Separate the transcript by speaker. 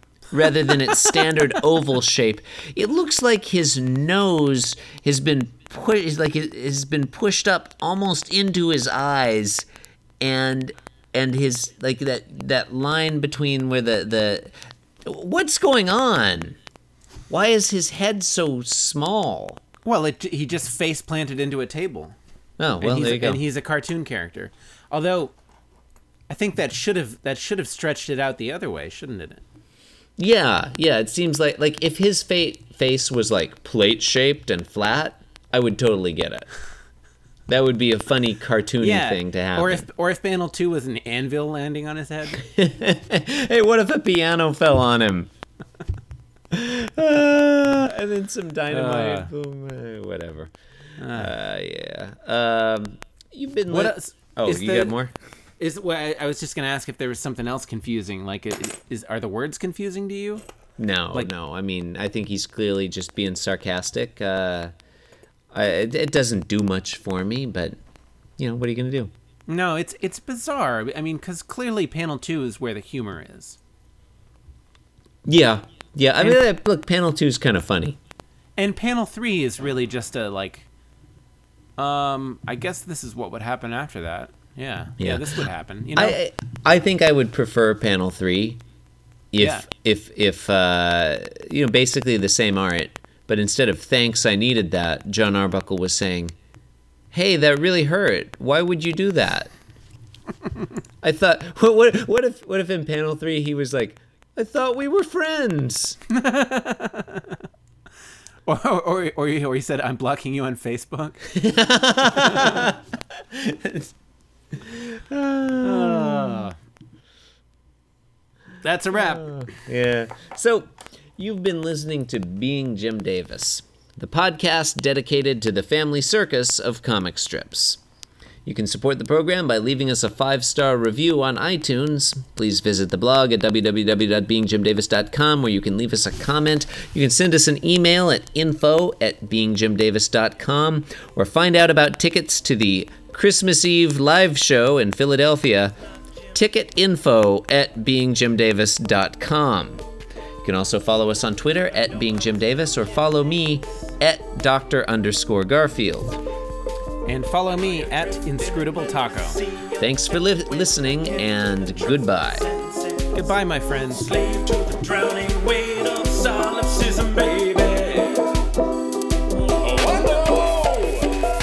Speaker 1: rather than its standard oval shape. It looks like his nose has been pushed, like it has been pushed up almost into his eyes, and and his like that that line between where the the what's going on. Why is his head so small?
Speaker 2: Well, it, he just face planted into a table.
Speaker 1: Oh well,
Speaker 2: and, he's
Speaker 1: there you go.
Speaker 2: and he's a cartoon character. Although, I think that should have that should have stretched it out the other way, shouldn't it?
Speaker 1: yeah, yeah. It seems like like if his fa- face was like plate shaped and flat, I would totally get it. That would be a funny cartoony thing to happen.
Speaker 2: Or if or if panel two was an anvil landing on his head.
Speaker 1: hey, what if a piano fell on him? Ah, and then some dynamite.
Speaker 2: Uh.
Speaker 1: boom, eh, whatever. Uh, yeah. Um, you've been.
Speaker 2: Ah. What
Speaker 1: lit-
Speaker 2: else?
Speaker 1: Oh,
Speaker 2: Is
Speaker 1: you
Speaker 2: the-
Speaker 1: got more?
Speaker 2: Is well, I, I was just gonna ask if there was something else confusing. Like, it- is are the words confusing to you?
Speaker 1: No,
Speaker 2: Like-
Speaker 1: no. I mean, I think he's clearly just being sarcastic. Uh, I, it, it doesn't do much for me, but you know, what are you gonna do?
Speaker 2: No, it's it's bizarre. I mean, because clearly panel two is where the humor is,
Speaker 1: Yeah, yeah. I mean, uh, look, panel two is kind of funny.
Speaker 2: and panel three is really just a like. Um, I guess this is what would happen after that. Yeah, yeah,
Speaker 1: Yeah.
Speaker 2: this would happen. You know,
Speaker 1: I, I I think I would prefer panel three, if
Speaker 2: Yeah.
Speaker 1: if if uh, you know, basically the same art, but instead of thanks, I needed that. John Arbuckle was saying, "Hey, that really hurt. Why would you do that?" I thought, what, what, what if, what if in panel three he was like, I thought we were friends.
Speaker 2: Or, or, or, he- or he said, I'm blocking you on Facebook. Uh, that's a wrap.
Speaker 1: Yeah. So, you've been listening to Being Jim Davis, the podcast dedicated to the family circus of comic strips. You can support the program by leaving us a five star review on iTunes. Please visit the blog at www.beingjimdavis.com where you can leave us a comment. You can send us an email at info at beingjimdavis.com or find out about tickets to the Christmas Eve live show in Philadelphia. Ticket info at beingjimdavis.com. You can also follow us on Twitter at beingjimdavis or follow me at Dr. underscore Garfield.
Speaker 2: And follow me at Inscrutable Taco.
Speaker 1: Thanks for li- listening and goodbye.
Speaker 2: Goodbye, my friends.
Speaker 3: slave to the drowning